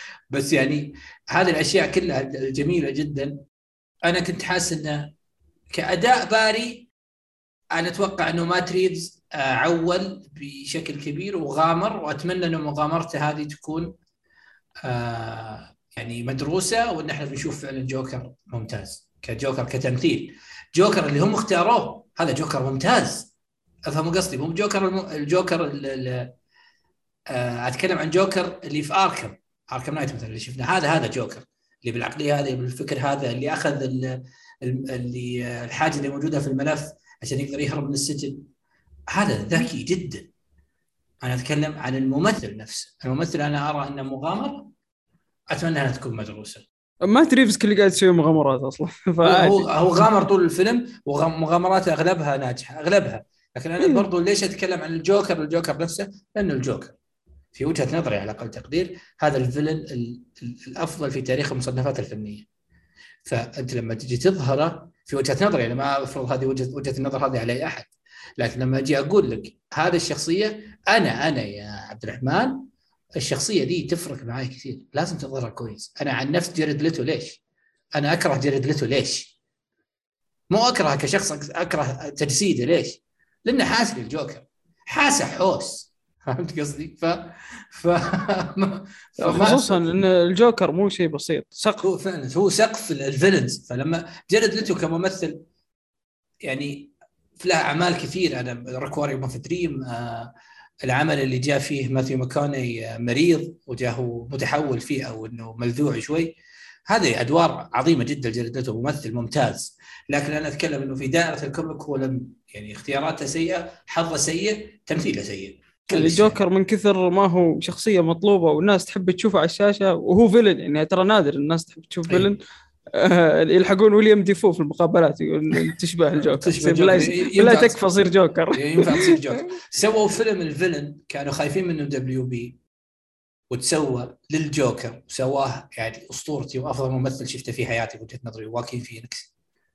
بس يعني هذه الأشياء كلها جميلة جدا. أنا كنت حاسس إنه كأداء باري أنا أتوقع إنه مات ريفز آه، عول بشكل كبير وغامر وأتمنى إنه مغامرته هذه تكون آه، يعني مدروسة وإن إحنا بنشوف فعلا جوكر ممتاز كجوكر كتمثيل. جوكر اللي هم اختاروه هذا جوكر ممتاز. افهم قصدي مو جوكر الم... الجوكر ال... آه، أتكلم عن جوكر اللي في آركم. آركم نايت مثلا اللي شفناه هذا هذا جوكر. اللي بالعقلية هذه بالفكر هذا اللي أخذ اللي الحاجة اللي موجودة في الملف عشان يقدر يهرب من السجن. هذا ذكي جدا. أنا أتكلم عن الممثل نفسه. الممثل أنا أرى أنه مغامره أتمنى أنها تكون مدروسة. ما تريفز كل قاعد يسوي مغامرات أصلا. هو هو غامر طول الفيلم ومغامراته أغلبها ناجحة أغلبها. لكن أنا. برضو ليش أتكلم عن الجوكر؟ الجوكر نفسه لأنه الجوكر. في وجهة نظري على أقل تقدير هذا الفيلن الأفضل في تاريخ المصنفات الفنية. فأنت لما تجي تظهره في وجهة نظري أنا ما أفرض هذه وجهه وجهة النظر هذه على اي أحد لكن لما أجي أقول لك هذه الشخصية أنا أنا يا عبد الرحمن الشخصية دي تفرق معي كثير. لازم تظهرها كويس. أنا عن نفس جيرد ليتو ليش؟ أنا أكره جيرد ليتو ليش؟ مو اكره كشخص أكره تجسيده ليش؟ لأنه حاسس الجوكر حاسه حوس. فهمت قصدي؟ ف ف خصوصا ان الجوكر مو شيء بسيط. سقف. هو فعلا هو سقف الفيلنز. فلما جيرد ليتو كممثل يعني له أعمال كثير. أنا ركواري اوف دريم آه العمل اللي جاء فيه ماثيو ماكوني آه، مريض وجاه متحول فيه أو إنه ملذوع شوي. هذه أدوار عظيمة جدا جلدته ممثل ممتاز. لكن أنا أتكلم إنه في دائرة الكوميك هو لم يعني اختياراته سيئة حظه سيء تمثيله سيء. الجوكر من كثر ما هو شخصية مطلوبة والناس تحب تشوفه على الشاشة وهو فيلن يعني ترى نادر الناس تحب تشوف فيلن. أيه. آه، يلحقون ويليام ديفو في المقابلات يقول تشبه الجوكر. تشبه بالله تكفى صير جوكر. ينفع تصير جوكر. سووا فيلم الفيلن كانوا خايفين منه دبليو بي وتسوى للجوكر وسواه يعني أسطورتي وأفضل ممثل شفته في حياتي وجهه نظري واكين فينيكس.